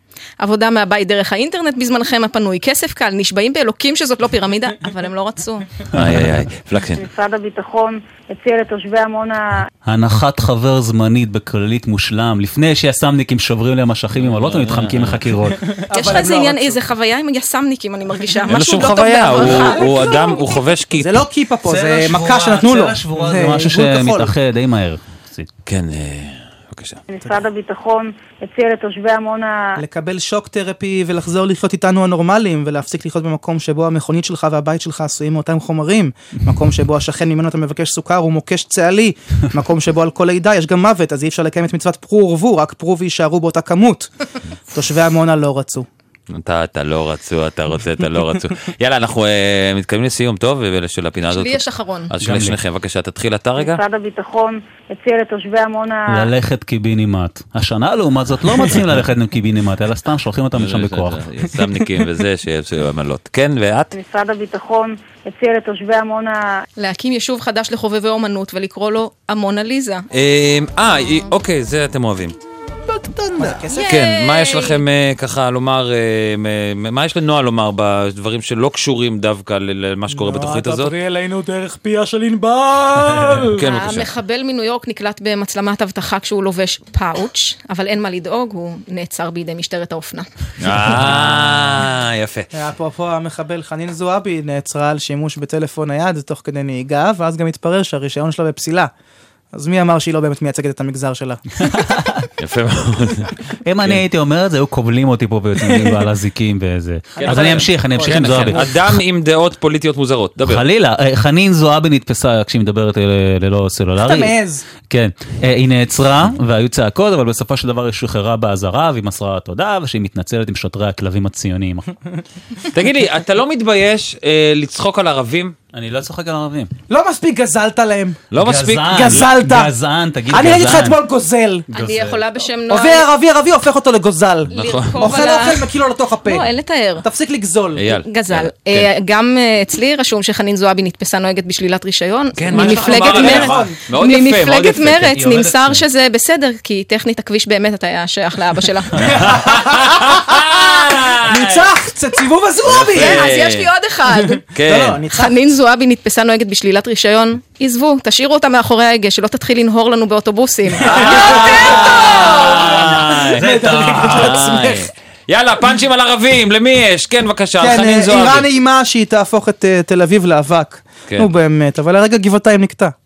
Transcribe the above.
עבודה מהבית דרך האינטרנט בזמנכם הפנוי, כסף קל, נשבעים באלוקים שזאת לא פירמידה, אבל הם לא רצו. איי איי איי, פלקסין. משרד הביטחון הציע לתושבי עמונה הנחת חבר זמנית בכללית מושלם, לפני שהסמניקים שוברים להם אשכים עם הלוטו לא מתחמקים מחקירות. יש לך אבל הם איזה לא עניין, רצו. איזה חוויה עם יס"מניקים, אני מרגישה. אין לו משהו שום לא טוב חוויה, בעברך. הוא- הוא אדם, הוא חובש כיפ. זה לא כיפה פה, זה צלע שבורה, מכה שנתנו לו. לא צלע שבורה זה משהו עיגול כחול. שמתאחד די מהר. יחסית. כן, אה, בבקשה. משרד הביטחון הציע לתושבי עמונה לקבל שוק תרפי ולחזור לחיות איתנו הנורמליים ולהפסיק לחיות במקום שבו המכונית שלך והבית שלך עשויים מאותם חומרים. מקום שבו השכן ממנו אתה מבקש סוכר הוא מוקש צהלי. מקום שבו על כל לידה יש גם מוות אז אי אפשר לקיים את מצוות פרו ורבו רק פרו ויישארו באותה כמות. תושבי עמונה לא רצו. אתה אתה לא רצו, אתה רוצה, אתה לא רצו. יאללה, אנחנו אה, מתקדמים לסיום, טוב? של הפינה הזאת. שלי יש אוקיי. אחרון. אז אוקיי. שני- שניכם, בבקשה, תתחיל אתה רגע. משרד הביטחון הציע לתושבי עמונה ללכת קיבינימט. השנה לעומת זאת לא מציעים ללכת עם קיבינימט, אלא סתם שולחים אותם לשם בכוח. יס"מניקים וזה שיעשו עמלות. כן, ואת? משרד הביטחון הציע לתושבי עמונה להקים יישוב חדש לחובבי אומנות ולקרוא לו המונליזה. אמ, אה, אי- אוקיי, זה אתם אוהבים. כן, מה יש לכם אה, ככה לומר, אה, מ- מה יש לנועה לומר בדברים שלא קשורים דווקא ל- למה שקורה בתוכנית הזאת? אלינו דרך פיה של ענבל! כן, בבקשה. המחבל מניו יורק נקלט במצלמת אבטחה כשהוא לובש פאוץ', אבל אין מה לדאוג, הוא נעצר בידי משטרת האופנה. אה, יפה. אפרופו המחבל חנין זועבי נעצרה על שימוש בטלפון נייד תוך כדי נהיגה ואז גם התברר שהרישיון שלה בפסילה. אז מי אמר שהיא לא באמת מייצגת את המגזר שלה? יפה מאוד. אם אני הייתי אומר את זה, היו כובלים אותי פה ויוצאים לי על אזיקים וזה. אז אני אמשיך, אני כן, אמשיך עם זועבי. כן, אדם עם דעות פוליטיות מוזרות, דבר. חלילה, אה, חנין זועבי נתפסה כשהיא מדברת ל- ללא סלולרי. אתה מעז. כן. אה, היא נעצרה והיו צעקות, אבל בסופו של דבר היא שוחררה באזהרה והיא מסרה תודה ושהיא מתנצלת עם שוטרי הכלבים הציוניים. תגיד לי, אתה לא מתבייש אה, לצחוק על ערבים? אני לא צוחק על ערבים. לא מספיק גזלת להם. לא מספיק? גזען. גזלת. אה, גזען, תגיד אני ראיתי גזען. לך אתמול גוזל. לא, אני יכולה בשם נוער עובר ערבי ערבי הופך אותו לגוזל. נכון. לרכוב אוכל על ה... אוכל מקיא לו לתוך הפה. לא, אין לתאר. תפסיק לגזול. אייל. גזל. יאללה, אה, כן. גם אה, אצלי רשום שחנין זועבי נתפסה נוהגת בשלילת רישיון. כן, מה יש לך ממפלגת לומר עליה? מרצ. מאוד יפה, מאוד ממפלגת יפה, כן, מרצ היא עומדת נמסר שם. שזה בסדר, כי טכנית הכביש באמת אתה היה שייך לאבא שלה. אה. ניצחת, זה סיבוב הזועבי! כן, אז יש לי אה. עוד אחד. לא, כן. לא, ניצחת. חנין זועבי נתפסה נוהגת בשלילת רישיון. עזבו, תשאירו אותה מאחורי ההגה, שלא תתחיל לנהור לנו באוטובוסים. לא, איי, זה אה. את עצמך. יאללה, פאנצ'ים על ערבים, למי יש? כן, בבקשה, כן, חנין אה, איראן זועבי. איימה שהיא תהפוך את אה, תל אביב לאבק. כן. נו באמת, אבל הרגע גבעתיים נקטע.